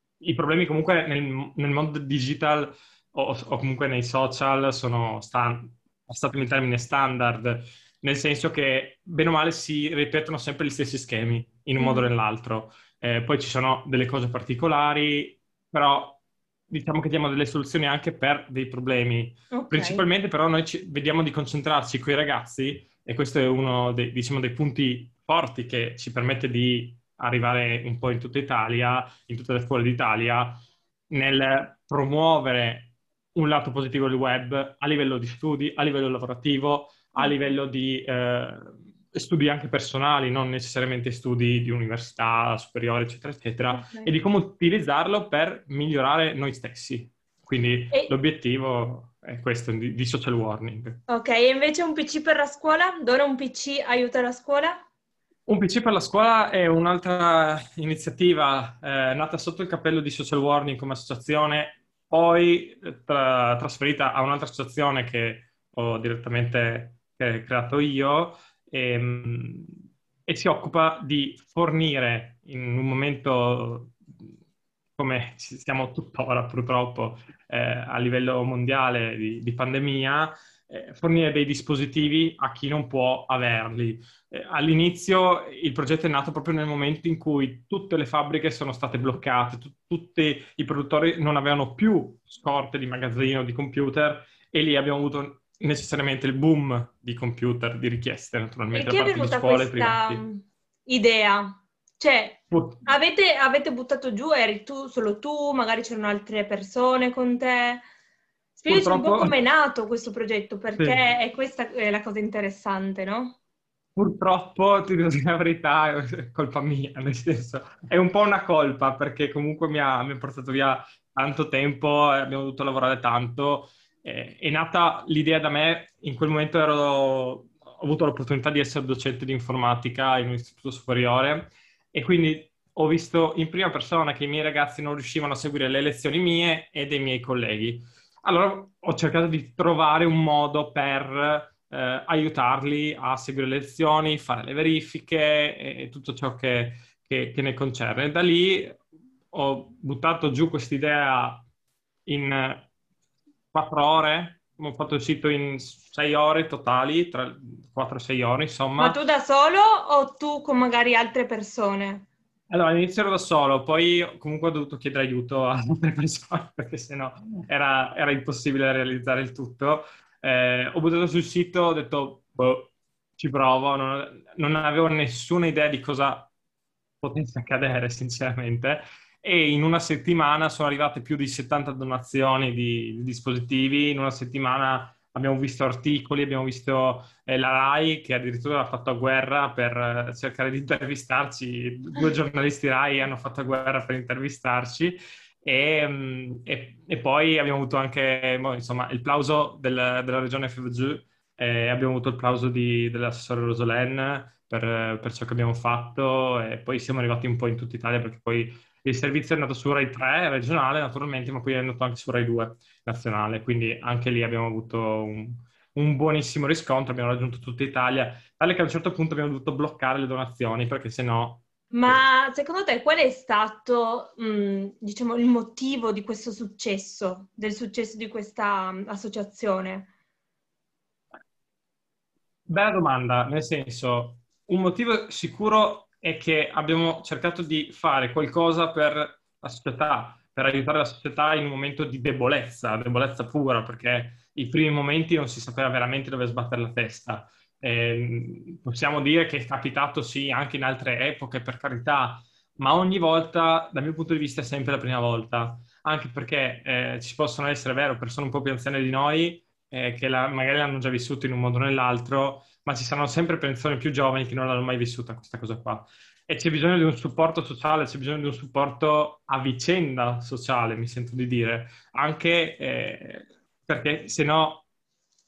I problemi comunque nel, nel mondo digital o, o comunque nei social sono, stan- passatemi il termine, standard, nel senso che bene o male si ripetono sempre gli stessi schemi in un modo o Mm. nell'altro. Eh, poi ci sono delle cose particolari, però diciamo che diamo delle soluzioni anche per dei problemi. Ok. Principalmente però noi ci- vediamo di concentrarci con i ragazzi e questo è uno dei, diciamo, dei punti forti che ci permette di arrivare un po' in tutta Italia, in tutte le scuole d'Italia, nel promuovere un lato positivo del web a livello di studi, a livello lavorativo, a Mm. livello di eh, studi anche personali, non necessariamente studi di università superiore, eccetera, eccetera, Ok. e di come utilizzarlo per migliorare noi stessi. Quindi E- l'obiettivo è questo di, di social warning. Ok, e invece un PC per la scuola? Dove un PC aiuta la scuola? Un PC per la scuola è un'altra iniziativa eh, nata sotto il cappello di Social Warning come associazione, poi eh, tra- trasferita a un'altra associazione che ho direttamente eh, creato io ehm, e si occupa di fornire in un momento come ci siamo tuttora purtroppo eh, a livello mondiale di, di pandemia, eh, fornire dei dispositivi a chi non può averli. Eh, all'inizio il progetto è nato proprio nel momento in cui tutte le fabbriche sono state bloccate, tu- tutti i produttori non avevano più scorte di magazzino di computer e lì abbiamo avuto necessariamente il boom di computer, di richieste naturalmente da parte di scuole questa private. idea? Cioè, avete, avete buttato giù, eri tu, solo tu, magari c'erano altre persone con te? Spiegaci un po' Purtroppo- come è nato questo progetto, perché Sì. è questa è la cosa interessante, no? Purtroppo, ti dire la verità, è colpa mia, nel senso, è un po' una colpa perché comunque mi ha, mi ha portato via tanto tempo, e abbiamo dovuto lavorare tanto. Eh, è nata l'idea da me, in quel momento ero, ho avuto l'opportunità di essere docente di informatica in un istituto superiore e quindi ho visto in prima persona che i miei ragazzi non riuscivano a seguire le lezioni mie e dei miei colleghi. Allora ho cercato di trovare un modo per eh, aiutarli a seguire le lezioni, fare le verifiche e, e tutto ciò che, che- che ne concerne. Da lì ho buttato giù quest'idea in eh, quattro ore, ho fatto il sito in sei ore totali, tra quattro e sei ore, insomma. Ma tu da solo o tu con magari altre persone? Allora, all'inizio ero da solo, poi comunque ho dovuto chiedere aiuto a altre persone perché sennò era, era impossibile realizzare il tutto. Eh, ho buttato sul sito, ho detto, boh, ci provo, non, non avevo nessuna idea di cosa potesse accadere, sinceramente. E in una settimana sono arrivate più di 70 donazioni di, di dispositivi. In una settimana abbiamo visto articoli, abbiamo visto eh, la RAI che addirittura ha fatto a guerra per eh, cercare di intervistarci. Due giornalisti RAI hanno fatto a guerra per intervistarci. E, mm, e, e poi abbiamo avuto anche insomma, il plauso del, della regione FVG, eh, abbiamo avuto il plauso di, dell'assessore Rosolen per, per, ciò che abbiamo fatto e poi siamo arrivati un po' in tutta Italia perché poi il servizio è andato su Rai 3 regionale naturalmente, ma poi è andato anche su Rai 2 nazionale, quindi anche lì abbiamo avuto un, un buonissimo riscontro, abbiamo raggiunto tutta Italia, tale che a un certo punto abbiamo dovuto bloccare le donazioni perché sennò... Ma secondo te qual è stato, mh, diciamo, il motivo di questo successo, del successo di questa associazione? Bella domanda, nel senso, un motivo sicuro è che abbiamo cercato di fare qualcosa per la società, per aiutare la società in un momento di debolezza, debolezza pura, perché i primi momenti non si sapeva veramente dove sbattere la testa. Eh, possiamo dire che è capitato sì anche in altre epoche, per carità, ma ogni volta, dal mio punto di vista, è sempre la prima volta, anche perché eh, ci possono essere, vero, persone un po' più anziane di noi eh, che la, magari l'hanno già vissuto in un modo o nell'altro, ma ci saranno sempre persone più giovani che non l'hanno mai vissuta questa cosa qua. E c'è bisogno di un supporto sociale, c'è bisogno di un supporto a vicenda sociale, mi sento di dire, anche eh, perché se no